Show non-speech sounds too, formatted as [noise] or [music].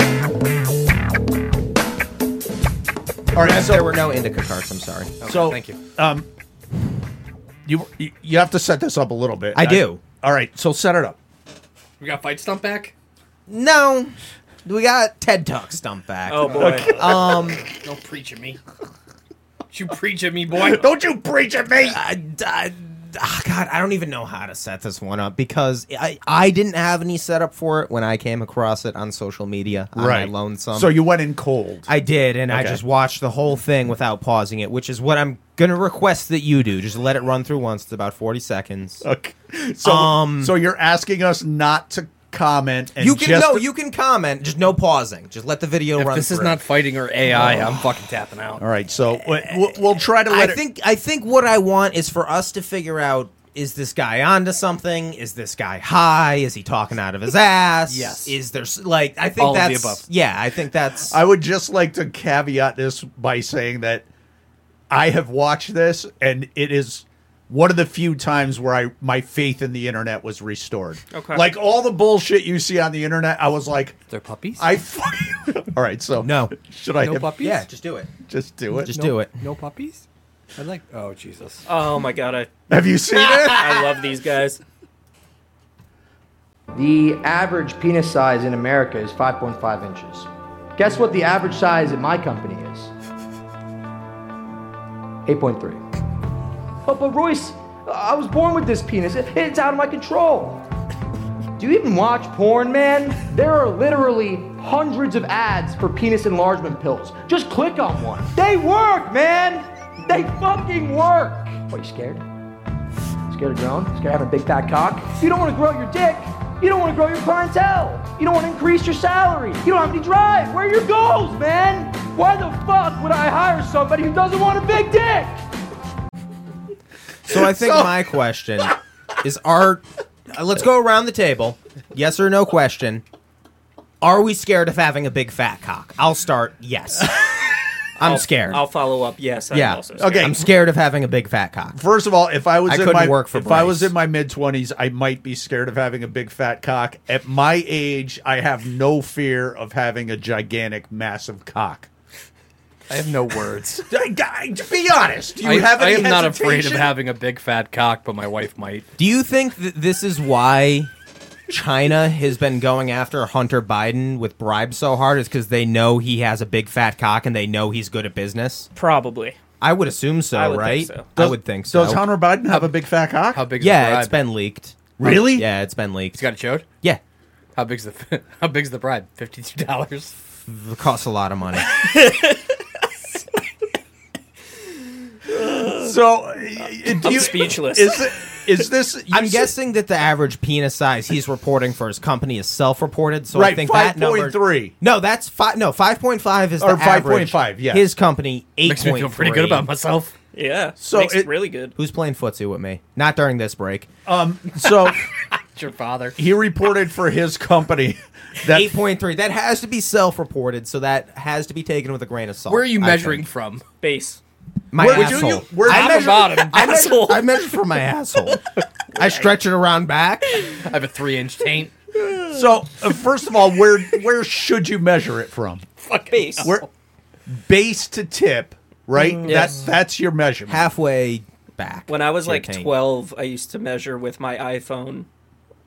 All right, There so were no indica cards. I'm sorry. so thank you. Um, you you have to set this up a little bit. I do. All right, so set it up. We got fight stump back. No, we got TED Talk stump back. Oh boy. Uh, Um, Don't preach at me. Don't you preach at me, boy. [laughs] Don't you preach at me? I, I- ah, God, I don't even know how to set this one up because I, I didn't have any setup for it when I came across it on social media. On Right, my lonesome. So you went in cold. I did, and I Okay. just watched the whole thing without pausing it, which is what I'm gonna request that you do. Just let it run through once. It's about 40 seconds. Okay. So Um, so you're asking us not to comment and you can just no, you can comment. Just no pausing. Just let the video If run. this is through. not fighting or AI, I'm fucking tapping out. All right, so we- we'll, we'll try to I let it. think I think what I want is for us to figure out is this guy onto something? Is this guy high? Is he talking out of his ass? Yes. Is there s- like I think All of the that's above. yeah I think that's I would just like to caveat this by saying that I have watched this, and it is one of the few times where I my faith in the internet was restored. Okay. Like all the bullshit you see on the internet, I was like, They're puppies. I. [laughs] Fucking... all right, so No. should I no have- puppies. yeah just do it [laughs] just do it? just no, do it. No puppies. I like. Oh Jesus. oh my god. I, Have you seen [laughs] it? I love these guys. [laughs] The average penis size in America is 5.5 inches. Guess what the average size at my company is? 8.3. But, but Royce, I was born with this penis. It- It's out of my control. Do you even watch porn, man? There are literally hundreds of ads for penis enlargement pills. Just click on one. They work, man! They fucking work! What, you scared? Scared of growing? Scared of having a big fat cock? You don't want to grow your dick. You don't want to grow your clientele. You don't want to increase your salary. You don't have any drive. Where are your goals, man? Why the fuck would I hire somebody who doesn't want a big dick? So I think my question is are uh, let's go around the table yes or no question are we scared of having a big fat cock? I'll start yes. I'm scared. I'll follow up. Yes. I'm yeah. Also scared. Okay. I'm scared of having a big fat cock. First of all, if I was I in couldn't my work for if I was Bryce. in my mid twenties, I might be scared of having a big fat cock. At my age, I have no fear of having a gigantic, massive cock. I have no words. [laughs] I, I- to be honest, do you I, have I any am not afraid of hesitation? having a big fat cock, but my wife might. Do you think that this is why China has been going after Hunter Biden with bribes so hard? Is because they know he has a big fat cock and they know he's good at business? Probably. I would assume so, I would think right? so. I would think so. Does Hunter Biden have a big fat cock? How big? Is the yeah, bribe? it's been leaked. Really? Yeah, it's been leaked. He's got it showed. yeah, How big's the [laughs] How big's the bribe? Fifty two dollars. it costs a lot of money. So, i- do I'm you- speechless. Is, it, is this? you I'm said- guessing that the average penis size he's reporting for his company is self-reported, so Right, I think that number 5.3 No, that's five. No, five point five is Or the average. 5.5, yeah. his company eight Makes me feel pretty good about myself. Yeah. So makes it- really good. Who's playing footsie with me? Not during this break. So It's your father. he reported for his company [laughs] that Eight point three. That has to be self-reported, so that has to be taken with a grain of salt. Where are you I measuring think. from? Base. My Where would you- asshole. where- I Top or measure, bottom? I measure, Asshole. I measure from my asshole. I stretch it around back. I have a three inch taint. So, uh, first of all, where where should you measure it from? Base. Where base to tip, right? That that's your measurement. halfway back. When I was to your like tank. 12, I used to measure with my iPhone.